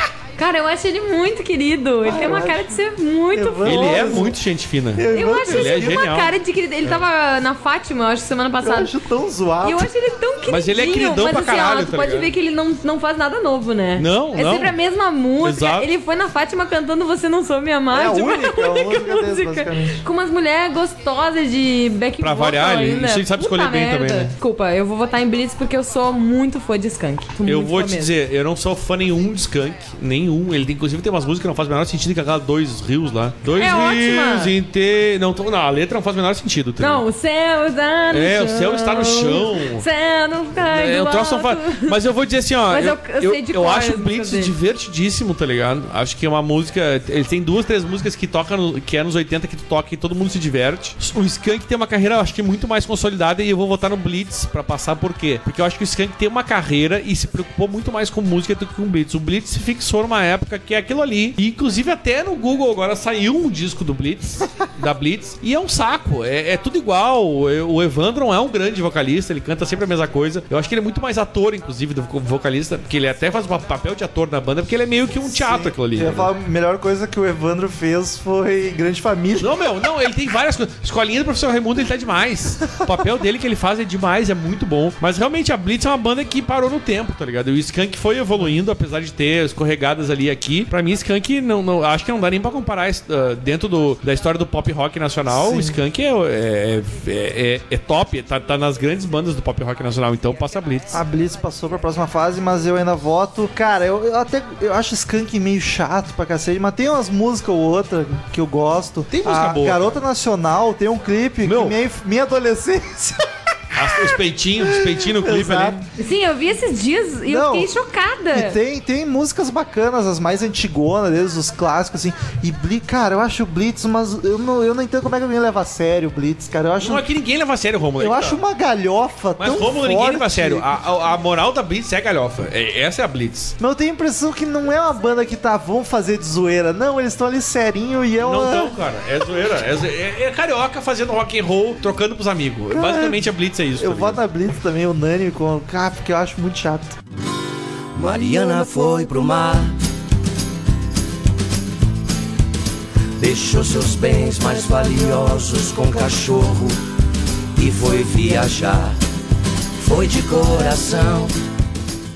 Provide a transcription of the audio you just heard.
Cara, eu acho ele muito querido. Ele tem uma cara de ser muito Evandro- fofo. Ele é Nossa. muito gente fina. Eu acho ele, Ele é uma genial. É. cara de querido. Ele tava na Fátima, eu acho, semana Eu passada. acho tão zoado. E eu acho ele tão queridinho. Mas ele é queridão mas, pra assim, ó, caralho, tu tá pode ligado? ver que ele não, não faz nada novo, né? Não, É não. sempre a mesma música. Exato. Ele foi na Fátima cantando Você Não Sou Minha Mãe. É a tipo, única, a única deles, basicamente. Com umas mulheres gostosas de back Pra variar, ele- ainda. isso ele sabe Puta escolher bem merda. também, né? Desculpa, eu vou votar em Blitz porque eu sou muito fã de Skunk. Tô Eu muito vou fã te mesmo. dizer, eu não sou fã nenhum de Skunk, nenhum. Ele tem, inclusive tem umas músicas que não faz o menor sentido, que é aquela dois rios lá. Dois É rios ótima. inteiros. Não, tô- não, a letra não faz o menor sentido. tá Não, ligado? o céu está no É, chão. o céu está no chão. Céu não cai É, do o troço não faz. alto. Mas eu vou dizer assim, ó. Mas eu, eu- eu sei eu- de eu cor acho as o músicas Blitz dele. divertidíssimo, tá ligado? Acho que é uma música. Ele tem duas, três músicas que toca no- que é nos 80 que tu toca e todo mundo se diverte. O Skank tem uma carreira, acho que muito mais consolidada e eu vou votar no Blitz pra passar por quê? Porque eu acho que o Skank tem uma carreira e se preocupou muito mais com música do que com Blitz. O Blitz se fixou numa época que é aquilo ali. E inclusive até no Google agora saiu um disco do Blitz, da Blitz, e é um saco. É, é tudo igual. Eu- O Evandro não é um grande vocalista, ele canta sempre a mesma coisa. Eu acho que ele é muito mais ator, inclusive, do que vocalista, porque ele até faz um papel de ator na banda, porque ele é meio que um teatro aquilo ali. Eu ia né? falar, a melhor coisa que o Evandro fez foi Grande Família. Não, meu, não, ele tem várias coisas. Escolinha do professor Raimundo, ele tá demais. O papel dele que ele faz é demais, é muito bom. Mas realmente a Blitz é uma banda que parou no tempo, tá ligado? E o Skunk foi evoluindo, apesar de ter escorregadas ali e aqui. Pra mim, Skunk, não, não- acho que não dá nem pra comparar ah, dentro do- da história do pop rock nacional. O Skunk é, é- é- é- é top, tá, tá nas grandes bandas do pop rock nacional. Então passa a Blitz. A Blitz passou pra próxima fase, mas eu ainda voto. Cara, eu, eu até eu acho Skank meio chato pra cacete, mas tem umas músicas ou outra que eu gosto. Tem música a boa, Garota Nacional tem um clipe Meu. que minha, minha adolescência. As- os peitinhos, os peitinhos no clipe ali. Exato. Sim, eu vi esses dias e Não. eu fiquei chocada. E tem, tem músicas bacanas, as mais antigonas deles, os clássicos, assim. E Blitz, cara, eu acho o Blitz, mas eu não, eu não entendo como é que alguém leva a sério o Blitz, cara. Eu acho, Não é que ninguém leva a sério, Romulo. eu Aí que acho tá. uma galhofa Mas tão Rômulo, forte. ninguém leva a sério. A, a- a moral da Blitz é galhofa. É- essa é a Blitz. Mas eu tenho a impressão que não é uma banda que tá, vão fazer de zoeira. Não, eles estão ali serinho e eu. Não tão, cara. É zoeira. É, zo- é- é carioca fazendo rock and roll, trocando pros amigos. Basicamente a Blitz é isso. Eu tá voto ligado? na Blitz também, unânime com. Ah, porque eu acho muito chato. Mariana foi pro mar. Deixou seus bens mais valiosos com o cachorro e foi viajar. Foi de coração.